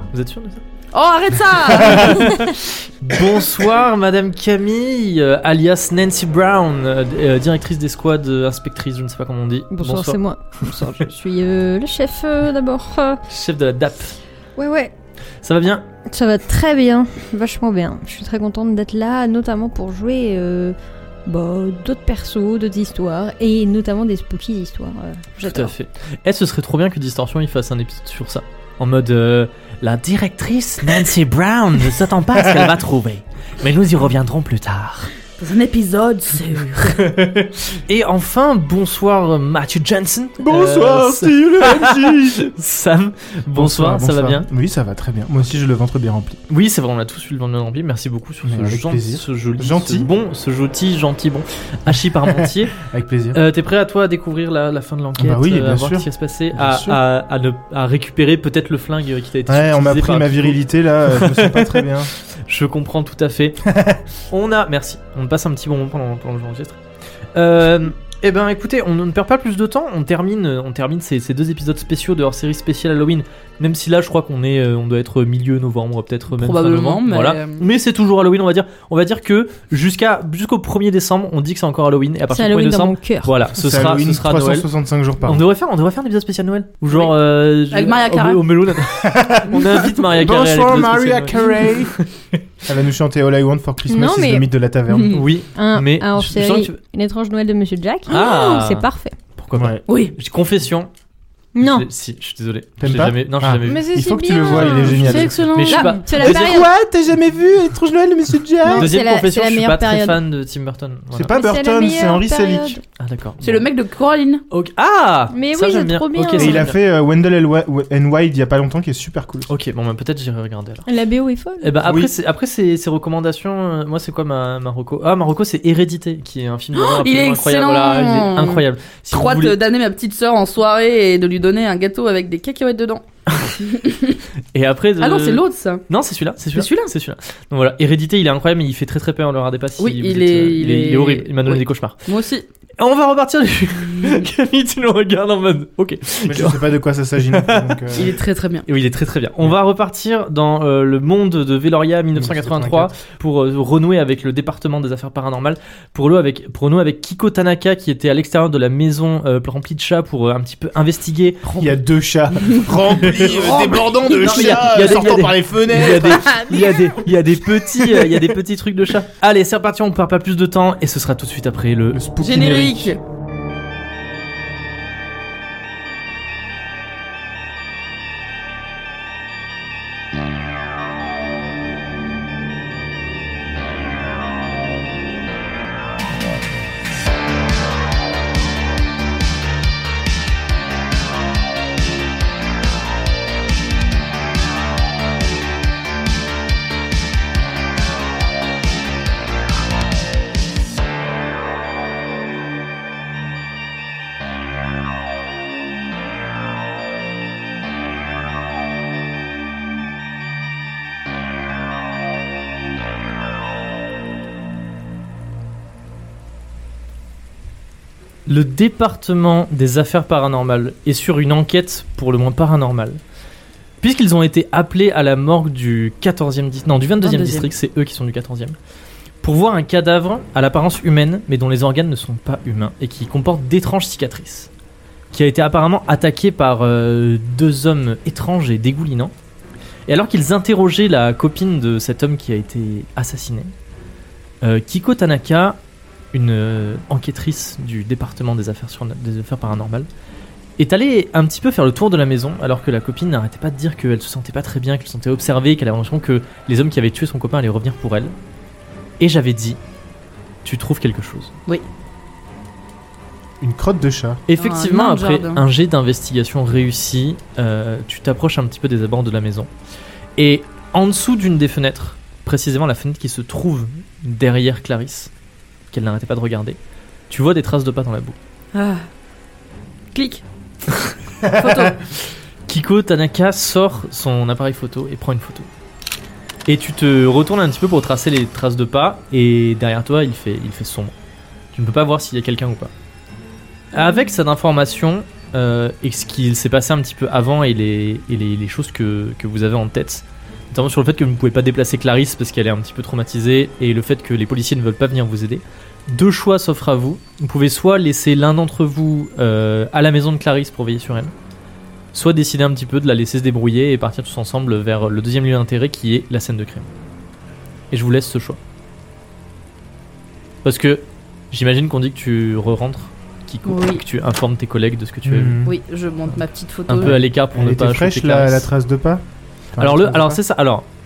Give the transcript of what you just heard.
Vous êtes sûr de ça Oh arrête ça Bonsoir Madame Camille, euh, alias Nancy Brown, euh, d- euh, directrice des squads, euh, inspectrice, je ne sais pas comment on dit. Bonsoir, c'est moi. Bonsoir, je suis euh, le chef euh, d'abord. Euh, Chef de la DAP. Ouais, ouais, Ça va bien ça va très bien, vachement bien. Je suis très contente d'être là, notamment pour jouer euh, bah, d'autres persos, d'autres histoires, et notamment des spooky histoires. euh, Tout à J'adore. fait. Eh, ce serait trop bien que Distorsion il fasse un épisode sur ça. En mode euh, la directrice Nancy Brown ne s'attend pas à ce qu'elle va trouver. Mais nous y reviendrons plus tard. Dans un épisode sûr. Et enfin, bonsoir Matthew Jensen. Bonsoir Euh, Steve Lancy. Sam, bonsoir, ça va bien Oui, ça va très bien. Moi aussi, j'ai le ventre bien rempli. Oui, c'est vrai, on a tous eu le vendredi rempli. Merci beaucoup sur Mais ce, avec gen- plaisir. ce joli, Gentil. ce bon, ce gentil, gentil bon. Hachi Parmentier, Avec plaisir. euh, t'es prêt à toi à découvrir la, la fin de l'enquête, Bah oui, euh, à bien voir sûr. ce qui va se passer, Bien à, sûr. à, à ne- à récupérer peut-être le flingue qui t'a été Euh, Ouais, on m'a utilisé pris par ma Pipo. virilité là, je me sens pas très bien. Je comprends tout à fait. on a, merci, on passe un petit bon moment pendant, pendant que j'enregistre. Euh, eh ben écoutez, on ne perd pas plus de temps, on termine, on termine ces, ces deux épisodes spéciaux de hors série spéciale Halloween. Même si là, je crois qu'on est, euh, on doit être milieu novembre, peut-être même fin Probablement, novembre, mais- euh, Voilà. Mais c'est toujours Halloween, on va dire. On va dire que jusqu'à jusqu'au 1er décembre, on dit que c'est encore Halloween, et à C'est partir du 1er Halloween dans mon décembre, cœur. voilà, ce C'est sera, Halloween ce sera Noël. 365 jours par On an. devrait faire, on devrait faire un épisode spécial Noël. Ou genre euh, je- Avec Mariah au- Carey. Au, melon. on invite Maria Carey. à Bonsoir l'épisode spécial Maria Noël. Carey. Elle va nous chanter All I Want for Christmas Non, is the mais- mythe de la taverne. Mm. Oui, Un, Mais un je- je sens hors-série, que tu- une étrange Noël de Monsieur Jack. Ah. c'est parfait. pourquoi pas. Ouais. Oui. J'ai- Confession. Non, Je l'ai- si, je suis désolé. T'aimes Je l'ai pas jamais, non, je l'ai Ah. jamais vu. mais Il faut que tu le vois, il est génial. C'est excellent. Mais je suis Là, pas. c'est la période. T'as jamais vu Étrange Noël de Monsieur Jack Non, Deuxième c'est la- confession, c'est la je suis pas meilleure très période. fan de Tim Burton. Voilà. C'est pas Mais c'est la Burton, c'est meilleure Henry période. Selick. Ah d'accord. C'est Bon. le mec de Coraline. Ok. Ah Mais ça, oui, j'aime c'est trop bien. Ok, Et ça, Et il a j'aime fait euh, Wendell and Wi- and Wild il y a pas longtemps qui est super cool. bien. Ok, bon, bah, peut-être j'irai regarder alors. La BO est folle. Eh ben après, Oui. c'est- après ces, ces recommandations, euh, moi c'est quoi ma Marocco Ah Marocco c'est Hérédité, qui est un film d'horreur il est absolument incroyable. Voilà, excellent. il est incroyable. Si Trop vous hâte voulez- d'amener ma petite sœur en soirée et de lui donner un gâteau avec des cacahuètes dedans. Et après, Ah non, euh, c'est l'autre ça. Non, c'est celui-là. C'est celui-là. C'est celui-là. C'est celui-là. Donc voilà, Hérédité, il est incroyable, mais il fait très très peur. Ne le regardez pas si Oui, vous il êtes, est- euh, il il est est- horrible. Il m'a donné Oui. des cauchemars. Moi aussi. On va repartir du. Camille, tu nous regardes en mode. Ok. Mais je sais pas de quoi ça s'agit. non plus, donc, euh, Il est très très bien. Et oui, il est très très bien. On va repartir dans euh, le monde de Veloria 1983 pour euh, renouer avec le département des affaires paranormales. Pour, le, avec, pour nous, avec Kiko Tanaka qui était à l'extérieur de la maison euh, remplie de chats pour euh, un petit peu investiguer. Il y a deux chats remplis, euh, débordants de Non, mais il y a- chats il y a des- il y a sortant des- par les Il y, fenêtres. a des, il, y a des, il y a des petits, euh, il y a des petits trucs de chats. Allez, c'est reparti, on perd pas plus de temps et ce sera tout de suite après le. Le spooky Générique. Le département des affaires paranormales est sur une enquête pour le moins paranormale. Puisqu'ils ont été appelés à la morgue du 14e dis- non, du 22e, 22e. district, c'est eux qui sont du 14e. pour voir un cadavre à l'apparence humaine, mais dont les organes ne sont pas humains et qui comporte d'étranges cicatrices, qui a été apparemment attaqué par euh, deux hommes étranges et dégoulinants. Et alors qu'ils interrogeaient la copine de cet homme qui a été assassiné, euh, Kiko Tanaka, une euh, enquêtrice du département des affaires, surna- des affaires paranormales, est allée un petit peu faire le tour de la maison alors que la copine n'arrêtait pas de dire qu'elle se sentait pas très bien, qu'elle se sentait observée, qu'elle avait l'impression que les hommes qui avaient tué son copain allaient revenir pour elle. Et j'avais dit, tu trouves quelque chose. Une crotte de chat. Effectivement, nain de après jardin. un jet d'investigation réussi, euh, tu t'approches un petit peu des abords de la maison. Et en dessous d'une des fenêtres, précisément la fenêtre qui se trouve derrière Clarisse, qu'elle n'arrêtait pas de regarder, tu vois des traces de pas dans la boue. Ah. Clic. Photo. Kiko Tanaka sort son appareil photo et prend une photo. Et tu te retournes un petit peu pour tracer les traces de pas, et derrière toi, il fait, il fait sombre. Tu ne peux pas voir s'il y a quelqu'un ou pas. Avec cette information, euh, et ce qu'il s'est passé un petit peu avant, et les, et les, les choses que, que vous avez en tête, notamment sur le fait que vous ne pouvez pas déplacer Clarisse parce qu'elle est un petit peu traumatisée, et le fait que les policiers ne veulent pas venir vous aider, deux choix s'offrent à vous. Vous pouvez soit laisser l'un d'entre vous euh, à la maison de Clarisse pour veiller sur elle, soit décider un petit peu de la laisser se débrouiller et partir tous ensemble vers le deuxième lieu d'intérêt qui est la scène de crime. Et je vous laisse ce choix. Parce que j'imagine qu'on dit que tu re-rentres, Kiko, Oui. que tu informes tes collègues de ce que tu as vu. Oui, je monte ma petite photo. Un peu à l'écart pour Hmm. Elle ne pas était choquer fraîche la, Clarisse. la trace de pas Enfin, Alors, la le, trace de alors pas. c'est ça. Alors,